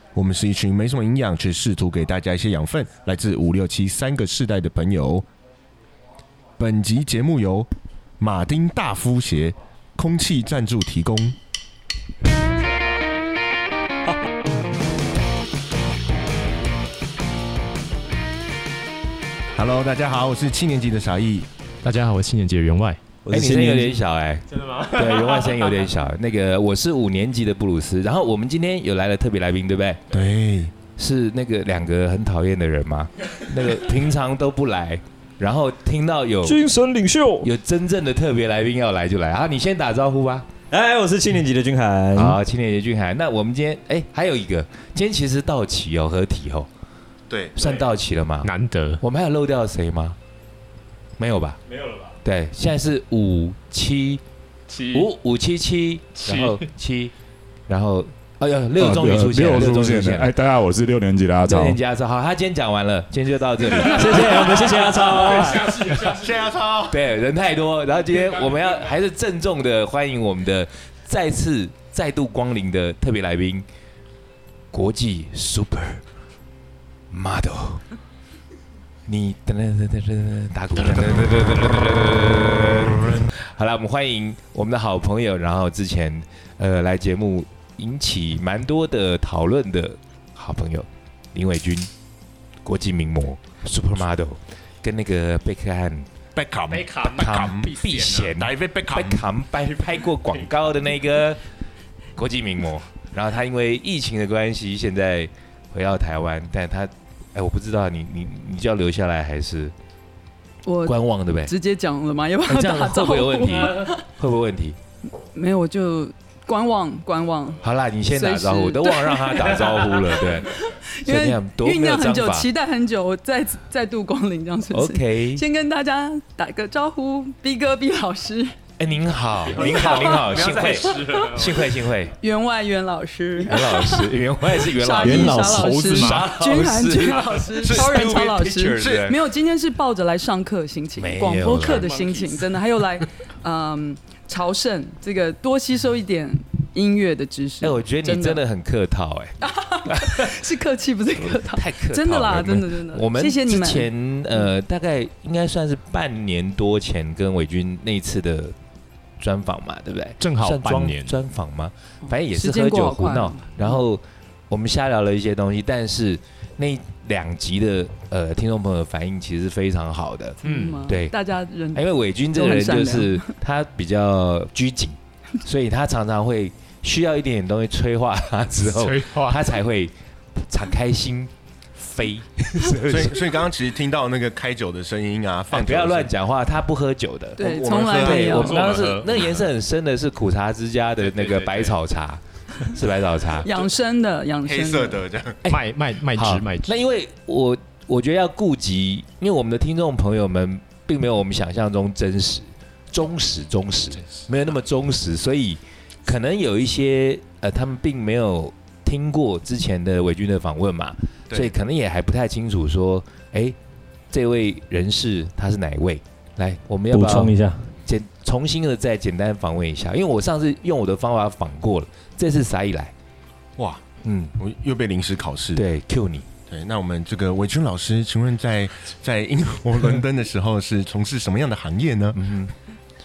我们是一群没什么营养，却试图给大家一些养分，来自五六七三个世代的朋友。本集节目由马丁大夫鞋空气赞助提供。Hello，大家好，我是七年级的傻义。大家好，我是七年级的员外。哎，你声音有点小哎、真的吗？对，员外声音有点 小。那个我是五年级的布鲁斯，然后我们今天有来了特别来宾，对不对？对，是那个两个很讨厌的人 吗？那个平常都不来，然后听到有哦精神领袖。有真正的特别来宾要来就来啊！你先打招呼吧。哎，我是七年级的君涵。好，青年杰俊海。那我们今天哎，还有一个，今天其实到齐哦，合体哦，对，算到齐了吗？难得我们还有漏掉谁吗？没有吧？没有了吧？对，现在是五七七五五七七，然后七，然后哎呀，六终于呃出现了，六终出于出现现了。哎，了。大家好，我是六年级的阿六超。年加超，好，他今天讲完了，今天就到这里。 谢谢我们，谢谢阿超。谢阿超。对，人太多，然后今天我们要还是郑重的欢迎我们的再次再度光临的特别来宾，国际 Super Model。你噔噔噔噔噔噔打鼓，噔噔噔噔噔噔噔噔。好了，我们欢迎我们的好朋友，然后之前呃来节目引起蛮多的讨论的好朋友林伟君，国际名模 Super Model，跟那个贝克汉贝卡，贝卡，贝卡避嫌哪一位贝卡被？扛拍拍过广告的那个国际名模，然后他因为疫情的关系，现在回到台湾，但他哎，我不知道你你你就要留下来还是我观望对不对？直接讲了吗？要不 哎要这样打会招不会呼？有问题？ 会不会有问题？没有，我就观望观望，好啦，你先打招随呼，时都忘了让他打招呼了，对。 因所以为你看多酝没有酿很章久，法。期待很久，我再次再度光临这样子。 OK，先跟大家打个招呼，B 哥 B 老师，哎，您 好，您好，您好，幸会，了幸会，幸会，员外袁老师，袁老 师，袁我也是袁老傻师，逼袁老傻猴子师吗君涵傻老师君老师，是超人超老 Stupid 师 Teacher，对没有，今天是抱着来上课的心情没，有广播课的心情，真的，还有来， 嗯，朝圣这个多吸收一点音乐的知识。哎，我觉得你真的很客套，哎。是客气，不是客套。太客套了真的啦，你真的真的，我们谢谢你之们。前呃，大概应该算是半年多前跟伟军那一次的专访嘛，对不对？正好算专半年专访吗？反正也是时间喝过酒好胡快啊闹，然后我们瞎聊了一些东西，但是那两集的呃听众朋友的反应其实非常好的，嗯吗对哎大家人因为伟军这个人就都很善是他比较拘谨，所以他常常会需要一点点东西催化他之后， 催化，他才会敞开心飞。所以，所以刚刚其实听到那个开酒的声音啊，放 哎酒不要的乱声讲话，他不喝酒的。对啊我我们从来喝没对，呀我有们。刚刚我是们那个颜色很深的是苦茶之家的那个百草茶，是百草茶。养生的养音生黑色，的这样。卖卖卖哎好值卖，值那。因为我我觉得要顾及，因为我们的听众朋友们并没有我们想象中真实、忠实、忠实，没有那么忠实，所以可能有一些呃，他们并没有听过之前的伟军的访问嘛，对所以可能也还不太清楚说，哎，这位人士他是哪一位？来，我们要不补要充一下，简重新的再简单访问一下，因为我上次用我的方法访过了，这次啥一来，哇，嗯，我又被临时考试。对，Q 你，对，那我们这个伟军老师，请问在在英国伦敦的时候是从事什么样的行业呢？嗯